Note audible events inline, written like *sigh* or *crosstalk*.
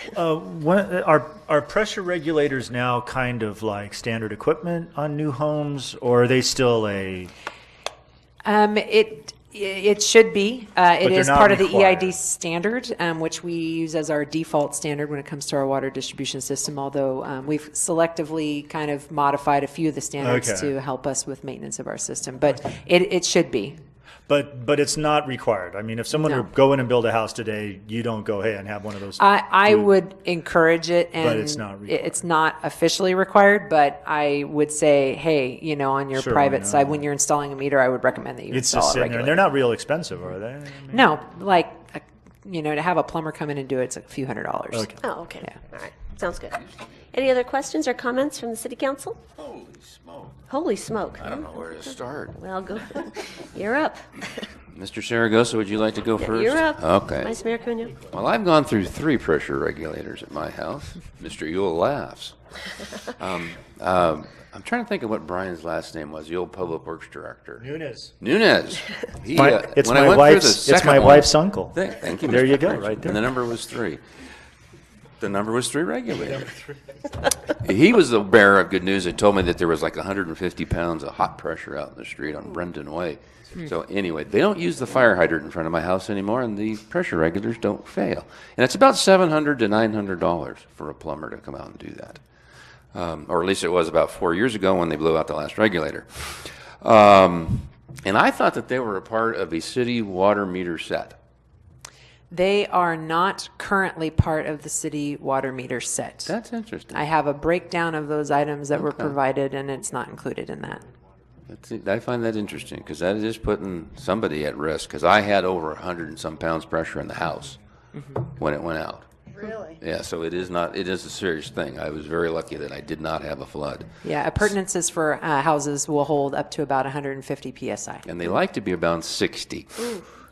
Uh, one, are, are pressure regulators now kind of like standard equipment on new homes, or are they still a? Um, it, it should be. Uh, it they're is not part of the required. EID standard, um, which we use as our default standard when it comes to our water distribution system, although um, we've selectively kind of modified a few of the standards Okay. to help us with maintenance of our system. But it, it should be. But but it's not required. I mean, if someone No. were to go in and build a house today, you don't go, hey, and have one of those. I, I would encourage it and it's not it- required. it's not officially required, but I would say, hey, you know, on your Sure, why private not? side, when you're installing a meter, I would recommend that you it's install just it sitting there. And regularly. they're not real expensive, are they? No, like, a- you know, to have a plumber come in and do it, it's a few hundred dollars. Okay. Oh, okay. All right. Sounds good. Any other questions or comments from the city council? Holy smoke. Holy smoke. I don't know where to start. Well, go. *laughs* You're up. Mr. Saragosa, would you like to go first? You're up. Okay. Vice Mayor Cunha. Well, I've gone through three pressure regulators at my house. *laughs* Mr. Yule *laughs* laughs. Um, um, I'm trying to think of what Brian's last name was, the old public works director. Nunes. *laughs* Nunez. He, My- uh, it's when I my went through wife's- it's the my second one- wife's uncle. Th- Thank you. There Mr. you go, Fraser. right there. And the number was three. The number was three regulators. He was the bearer of good news and told me that there was like 150 pounds of hot pressure out in the street on Brendan Way. So anyway, they don't use the fire hydrant in front of my house anymore, and the pressure regulators don't fail. And it's about 700 to 900 dollars for a plumber to come out and do that um, or at least it was about four years ago when they blew out the last regulator. Um, and I thought that they were a part of a city water meter set. They are not currently part of the city water meter set. That's interesting. I have a breakdown of those items that were provided, and it's not included in that. That's, I find that interesting because that is putting somebody at risk. Because I had over a hundred and some pounds pressure in the house when it went out. Mm-hmm. Really? Yeah. So it is not. It is a serious thing. I was very lucky that I did not have a flood. Yeah, appurtenances for uh, houses will hold up to about 150 psi. and they like to be about 60.